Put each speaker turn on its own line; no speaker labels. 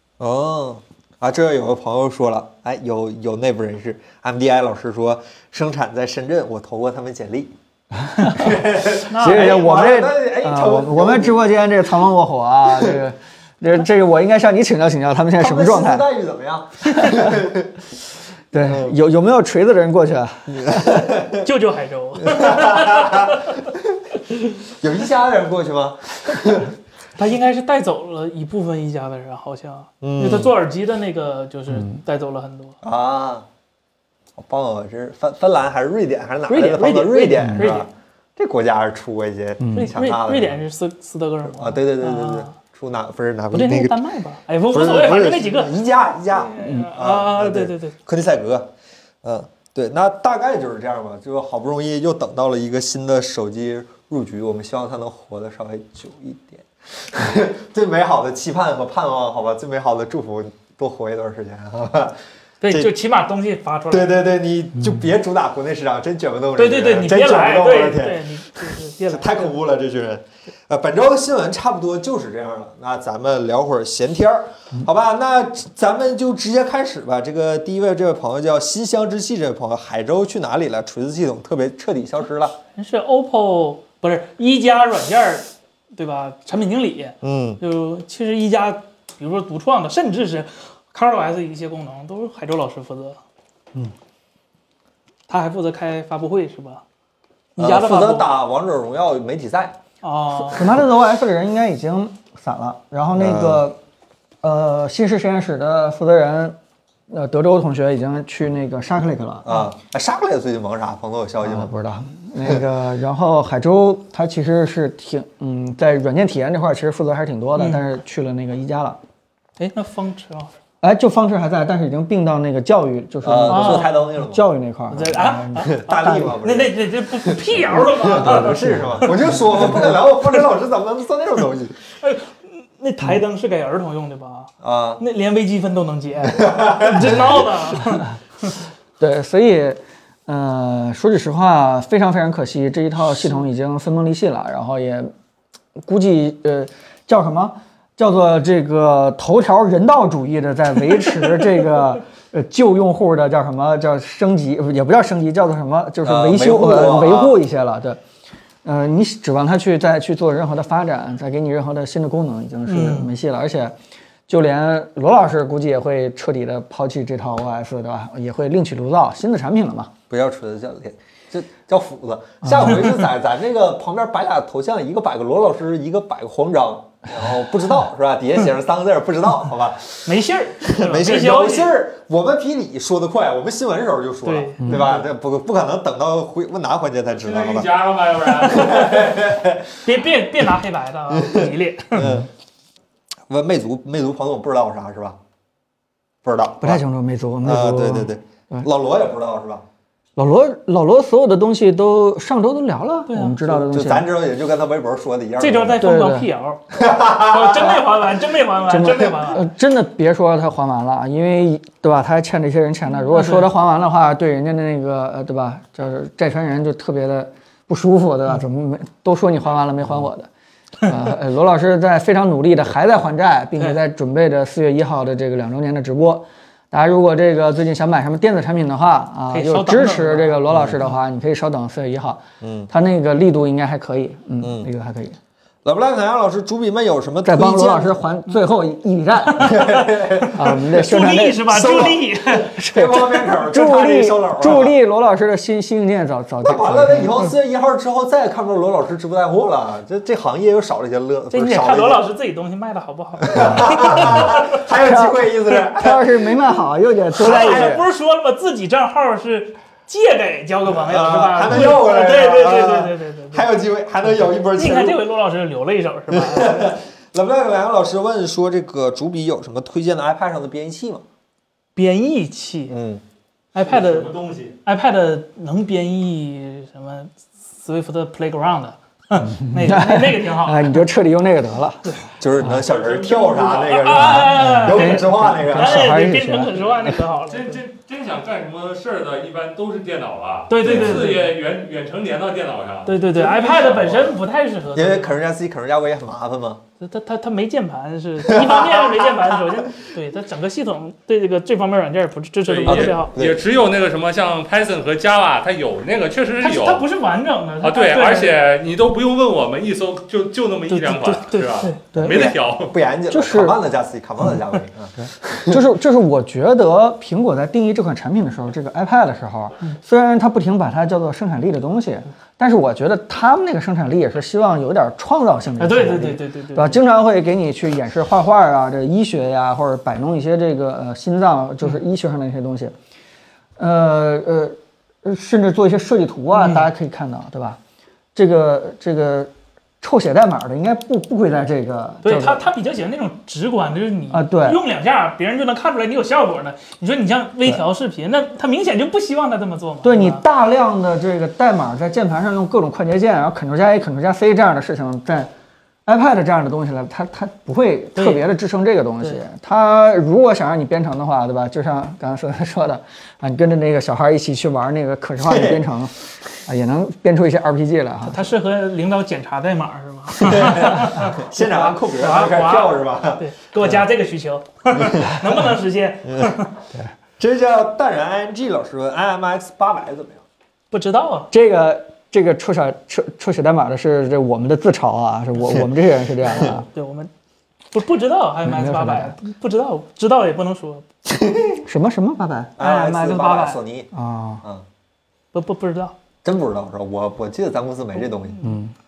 哦，啊，这有个朋友说了，哎，有有内部人士，MDI 老师说生产在深圳，我投过他们简历。
其
那
实
哎
我们
完了哎
这，啊，
成
我我们直播间这藏龙卧虎啊，这个，这这个我应该向你请教请教，他们现在什么状态
他？们薪资待遇怎么样？
对，有有没有锤子的人过去啊？
救救海州，
有一家人过去吗？
他应该是带走了一部分一家的人，好像，
嗯
因为他做耳机的那个就是带走了很多。
啊，我帮我这是芬芬兰还是瑞典还是哪儿
瑞
来
典
的朋友？
瑞典
典
瑞
是
典
吧？这国家是出过一些
瑞
嗯强
瑞
大的
瑞典是斯斯德哥尔摩
啊，对对对对对
啊，
出哪不是哪
不
不
对，那
那个
是丹麦吧？哎，不无
不
所
是
谓，
不
反
是
正那几个
宜家宜家，
啊，对对对，
科尼塞格，嗯，对，那大概就是这样吧。就好不容易又等到了一个新的手机入局，我们希望它能活得稍微久一点。 最美好的期盼和盼望，好吧，最美好的祝福，多活一段时间，好吧。
对，
这
就起码东西发出来。
对对对，你就别主打国内市场，真卷不动人。
对对对，你
真
别
卷
来，
不动，我的
对
天。
对，你就 是别来，
太恐怖了，这群人。呃，本周的新闻差不多就是这样了。那咱们聊会儿闲天儿，好吧？那咱们就直接开始吧。这个第一位这位朋友叫新乡之气，这位朋友，海州去哪里了？锤子系统特别彻底消失了。
是 OPPO 不是一加软件儿，对吧？产品经理
嗯，
就其实一加，比如说独创的，甚至是 ColorOS 一些功能都是海州老师负责。嗯，他还负责开发布会是吧？一加
呃
的
负
发
责
布
打王者荣耀媒体赛。
啊，
s m a r t OS 的人应该已经散了，然后那个，呃，新式实验室的负责人，呃，德州同学已经去那个 Shark Lake 了。
啊，哎沙克也最近忙啥？彭总有消息
啊
吗？
不知道。那个，然后海州它其实是挺，嗯，在软件体验这块儿其实负责还是挺多的，但是去了那个一加了。
哎，那风驰 老师
哎，就方式还在，但是已经并到那个教育，就是
呃，做台灯去了吗？
教育那块儿。
在啊，
大力吗？不
那
是
那那这不不辟谣 了吗？
啊，不是是吗？我就说嘛，不可能，方程老师怎么能做那种东西
那台灯是给儿童用的吧？
啊？
那连微积分都能解，你这闹的。
对，所以，呃，说句实话，非常非常可惜，这一套系统已经分崩离析了，然后也估计呃叫什么叫做这个头条人道主义的在维持这个。呃，旧用户的叫什么叫升级，不也不叫升级，叫做什么，就是
呃
维修、
维护
呃
啊
维护一些了。对，呃，你指望它去再去做任何的发展，再给你任何的新的功能，已经是
嗯
没戏了。而且，就连罗老师估计也会彻底的抛弃这套 OS，对吧？也会另起炉灶，新的产品了嘛。
不叫锤子，叫脸，这叫斧子。下回是在咱这个旁边摆俩头像，一个摆个罗老师，一个摆个黄章，然后不知 道是吧？底下写上三个字儿不知道，好吧？
没信儿，对吧
没事，
消
有
息
信儿，我们比你说的快，我们新闻时候就说了，
对
对
嗯
吧？这不不可能等到回问答环节才知
现
道
在给你
吧？
加上吧，要不 然
别别别拿黑白的啊，不吉利。
嗯，问魅族，魅族朋友不知道啥是吧？不知道，
不太
楚。
清楚，魅族，魅
啊，
族，
对对对，老罗也不知道是吧？
老罗老罗所有的东西都上周都聊了，
对啊
我们知道的东
就
西。
咱知道，也就跟他微博说的一样。
这周在疯狂辟谣， 哦真没还完，真没还完，真没还
呃
完。，
真的别说他还完了啊，因为对吧，他还欠这些人钱呢。
嗯
如果说他还完的话，对人家的那个呃，对吧，就是债权人就特别的不舒服，
嗯
对吧？怎么没都说你还完了没还我的？呃，呃罗老师在非常努力的还在还债，并
嗯
且在准备着四月一号的这个两周年的直播。大家如果这个最近想买什么电子产品的话啊，
可以稍
有
等等嗯
支持这个罗老师的话，你可以稍等四月一号。嗯，他那个力度应该还可以，嗯，力度还可以。
老布莱肯亚老师，主笔们有什么
再
推
帮罗老
荐
师？还最后一笔债 啊！我们的
助
宣传
力
队
是吧？助力，
别光面口，就
助
差这
力
收拢。
助。力罗老师啊的新新硬件早早
那
就
完了，那以后四月一号之后再也看不到罗老师直播带货了，这这行业又少了一些乐，
这
不
你
是
得
少了
看
一
罗
些。
老师自己东西卖的好不哎好。
还有机会，意思是。
他要是没卖好，又得多来一
哎呀，不
句。
是说了吗？自己账号是借给交个朋友是吧？
啊还能要回来
对对对
啊
对对对对对。
还有机会，还能有一波
你
切
看这
入。
回罗老师留了一手是吧？
老布莱克老师问说，这个主笔有什么推荐的 iPad 上的编译器吗？
编译器
嗯，
什
哎 iPad
么东西？
iPad 能编译什么 Swift Playground，哼 那个那 那个挺好的。
啊，你就彻底用那个得了。
就是能小人跳啥那个是
啊啊
吧？
啊啊！
有本事话那个。
小孩
哎，
是
变
谁
成
啊
可说话那可好了。
真真真想干什么事儿的，一般都是电脑了。
对对对对
每次也远远程连到电脑上。
对对对，iPad 本身不太适合，
因为 Ctrl 加 C、Ctrl 加 V 很麻烦嘛。
它它它它没键盘是，一方面是没键盘，首先对它整个系统对这个这方面软件不支持
对
的不是特别好。
对
也也只有那个什么，像 Python 和 Java，它有那个确实
它
是有
它不是完整的
啊，对，而且你都不用问我们，一搜就就那么一两款，
对对
是吧？
对
没得 挑。
不严谨了，
就是
卡慢了加 C，卡慢了加 V 啊。
就是就是，我觉得苹果在定义这款产品的时候，这个 iPad 的时候，
嗯
虽然它不停把它叫做生产力的东西，但是我觉得他们那个生产力也是希望有点创造性的
啊，对
生产
对
力
对对对对
对吧？经常会给你去演示画画啊，这医学呀、或者摆弄一些这个呃心脏，就是医学上的一些东西，呃呃呃，甚至做一些设计图
嗯
啊，大家可以看到，对吧？这个这个臭写代码的应该不不归在这个
对
叫做
他，他比较喜欢那种直观，就是你
啊对
用两下，别人就能看出来你有效果的。你说你像微调视频，那他明显就不希望他这么做嘛。
对
吧
你大量的这个代码在键盘上用各种快捷键，然后 Ctrl 加 A、Ctrl 加 C 这样的事情，在 iPad 这样的东西来，它它不会特别的支撑这个东西
对。
它如果想让你编程的话，对吧？就像刚才思思说的 啊，你跟着那个小孩一起去玩那个可视化的编程，啊，也能编出一些 RPG 来哈。
他适合领导检查代码是吗？
现场按扣别
划
开始跳是吧？
对，给我加这个需求， 能不能实 现？
这叫淡然 ing 老师问 IMX 八百怎么样？
不知道啊。
这个这个臭小臭臭写代码的是这我们的自嘲啊，是我我们这些人是这样的啊。
对我们不不知道 IMX 八百，不知道，知道也不能说，
什么什么八百
IMX
800
索尼，
啊？
嗯，
不不不知道，
真不知道是吧？我我记得咱公司没这东西。嗯